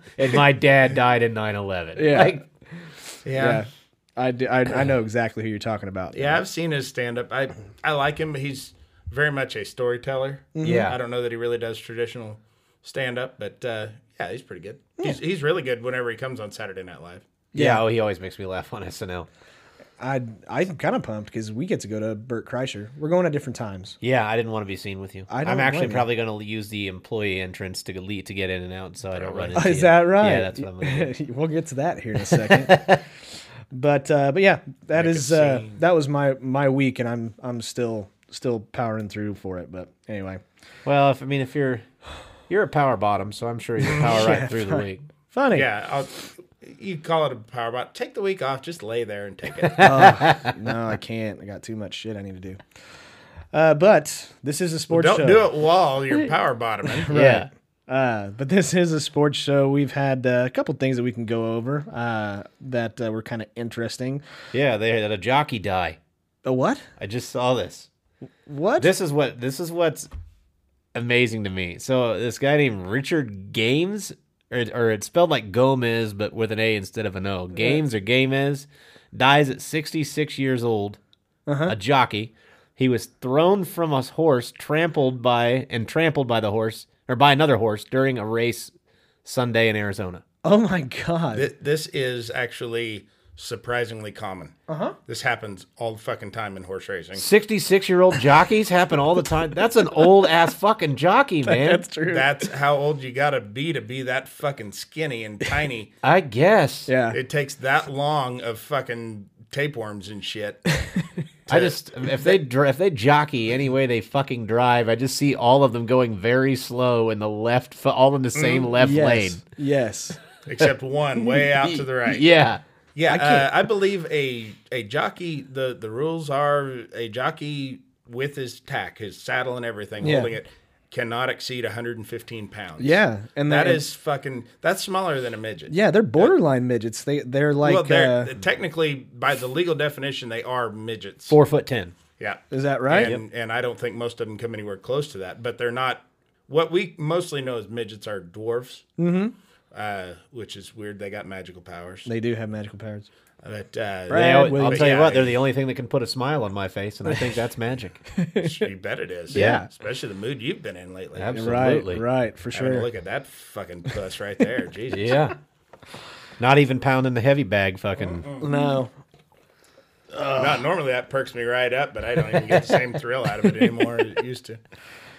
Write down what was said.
and my dad died in 9/11. Yeah. Like, yeah. Yeah. I, do, I, I know exactly who you're talking about. Yeah, I've seen his stand up. I I like him. He's very much a storyteller. Yeah. I don't know that he really does traditional stand up, but uh, yeah, he's pretty good. He's he's really good whenever he comes on Saturday Night Live. yeah. Oh, he always makes me laugh on SNL. I, I'm kind of pumped because we get to go to Burt Kreischer. We're going at different times. Yeah, I didn't want to be seen with you. I I don't am actually blame you. probably going to use the employee entrance to lead to get in and out, so I don't run into. Is you. that right? Yeah, that's what I'm going to do. we'll get to that here in a second. But uh, but yeah, that is uh, that was my my week, and I'm I'm still still powering through for it. But anyway, Well, if I mean, if you're you're a power bottom, so I'm sure you can power right through the week. funny. Yeah, I'll, you call it a power bot. Take the week off. Just lay there and take it. No, I can't. I got too much shit I need to do. Uh, but this is a sports Don't show. do it while you're power bottoming. Yeah. Uh, but this is a sports show. We've had uh, a couple things that we can go over uh, that uh, were kind of interesting. Yeah, they had a jockey die. A what? I just saw this. What? This is what this is what's amazing to me. So this guy named Richard Games, or, or it's spelled like Gomez, but with an A instead of an O. Games or Games dies at 66 years old. Uh-huh. A jockey. He was thrown from a horse, trampled by and trampled by the horse or by another horse during a race Sunday in Arizona. oh my god! Th- This is actually surprisingly common. Uh huh. This happens all the fucking time in horse racing. 66 year old jockeys happen all the time. That's an old ass fucking jockey, man. That's true. That's how old you gotta be to be that fucking skinny and tiny. I guess. yeah. It takes that long of fucking tapeworms and shit. I just if they dr- if they jockey any way they fucking drive, I just see all of them going very slow in the left, fo- all Mm-hmm. in the same left yes. lane. Yes. Except one way out to the right. Yeah, Yeah, I, uh, I believe a a jockey. The the rules are a jockey with his tack, his saddle, and everything Yeah. holding it cannot exceed 115 pounds. Yeah. And that they- is fucking. That's smaller than a midget. Yeah, they're borderline midgets. They they're like well, they're uh, technically by the legal definition they are midgets. four foot ten. Yeah, is that right? and and I don't think most of them come anywhere close to that. But they're not. What we mostly know as midgets are dwarves. Mm-hmm. Uh, which is weird. They got magical powers. They do have magical powers. But uh, They, Brad al- I'll Williams. tell you Yeah, what, they're I- the only thing that can put a smile on my face, and I think that's magic. You bet it is. Yeah. Especially the mood you've been in lately. Absolutely. Right, right, for Having a sure. look at that fucking puss right there. Jesus. Yeah. Not even pounding the heavy bag, fucking. No. Not normally that perks me right up, but I don't even get the same thrill out of it anymore as it used to.